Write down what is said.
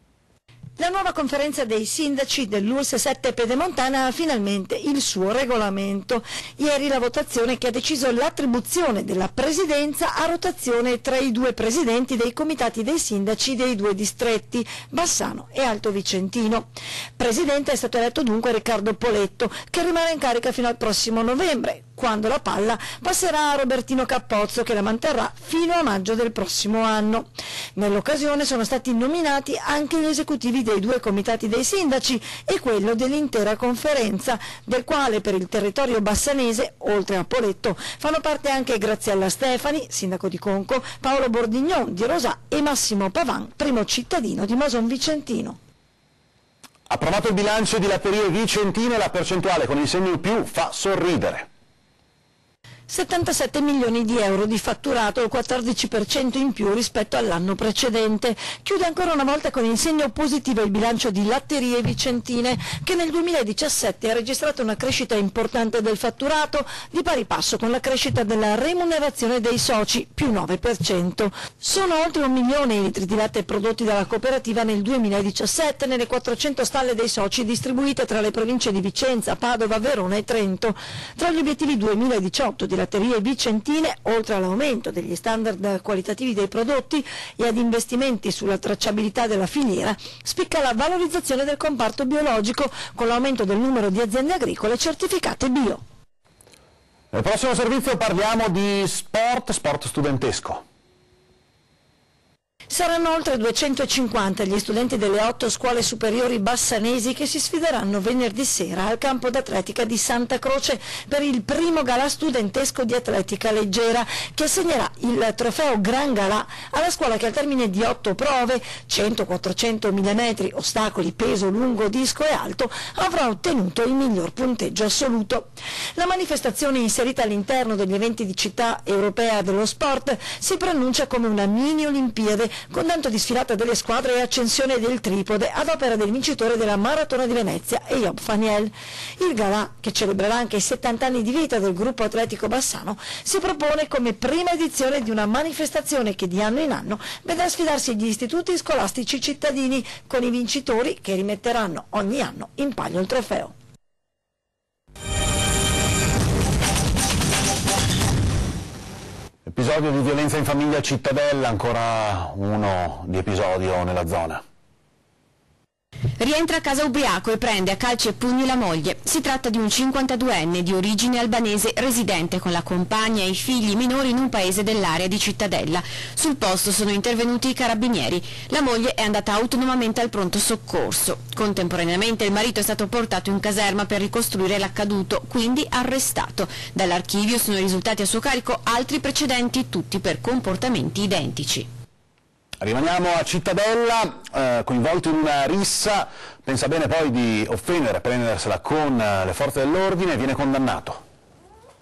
La nuova conferenza dei sindaci dell'URSS 7 Pedemontana ha finalmente il suo regolamento. Ieri la votazione che ha deciso l'attribuzione della presidenza a rotazione tra i due presidenti dei comitati dei sindaci dei due distretti, Bassano e Alto Vicentino. Presidente è stato eletto dunque Riccardo Poletto, che rimane in carica fino al prossimo novembre, quando la palla passerà a Robertino Cappozzo che la manterrà fino a maggio del prossimo anno. Nell'occasione sono stati nominati anche gli esecutivi dei due comitati dei sindaci e quello dell'intera conferenza, del quale per il territorio bassanese, oltre a Poletto, fanno parte anche Graziella Stefani, sindaco di Conco, Paolo Bordignon di Rosà e Massimo Pavan, primo cittadino di Mason Vicentino. Approvato il bilancio di Latterie Vicentine, la percentuale con il segno in più fa sorridere. 77 milioni di euro di fatturato, il 14% in più rispetto all'anno precedente. Chiude ancora una volta con il segno positivo il bilancio di Latterie Vicentine, che nel 2017 ha registrato una crescita importante del fatturato, di pari passo con la crescita della remunerazione dei soci, più 9%. Sono oltre un milione i litri di latte prodotti dalla cooperativa nel 2017 nelle 400 stalle dei soci distribuite tra le province di Vicenza, Padova, Verona e Trento. Tra gli obiettivi 2018 di latterie vicentine, oltre all'aumento degli standard qualitativi dei prodotti e ad investimenti sulla tracciabilità della filiera, spicca la valorizzazione del comparto biologico con l'aumento del numero di aziende agricole certificate bio. Nel prossimo servizio parliamo di sport, sport studentesco. Saranno oltre 250 gli studenti delle otto scuole superiori bassanesi che si sfideranno venerdì sera al campo d'atletica di Santa Croce per il primo galà studentesco di atletica leggera che assegnerà il trofeo Gran Galà alla scuola che al termine di otto prove, 100-400 mm, ostacoli, peso, lungo, disco e alto, avrà ottenuto il miglior punteggio assoluto. La manifestazione inserita all'interno degli eventi di città europea dello sport si preannuncia come una mini Olimpiade con tanto di sfilata delle squadre e accensione del tripode ad opera del vincitore della Maratona di Venezia, Eyob Faniel. Il Galà, che celebrerà anche i 70 anni di vita del gruppo atletico Bassano, si propone come prima edizione di una manifestazione che di anno in anno vedrà sfidarsi gli istituti scolastici cittadini con i vincitori che rimetteranno ogni anno in palio il trofeo. Episodio di violenza in famiglia a Cittadella, ancora uno di episodio nella zona. Rientra a casa ubriaco e prende a calci e pugni la moglie. Si tratta di un 52enne di origine albanese residente con la compagna e i figli minori in un paese dell'area di Cittadella. Sul posto sono intervenuti i carabinieri. La moglie è andata autonomamente al pronto soccorso. Contemporaneamente il marito è stato portato in caserma per ricostruire l'accaduto, quindi arrestato. Dall'archivio sono risultati a suo carico altri precedenti, tutti per comportamenti identici. Rimaniamo a Cittadella, eh, coinvolto in una rissa, pensa bene poi di offendere, prendersela con eh, le forze dell'ordine viene condannato.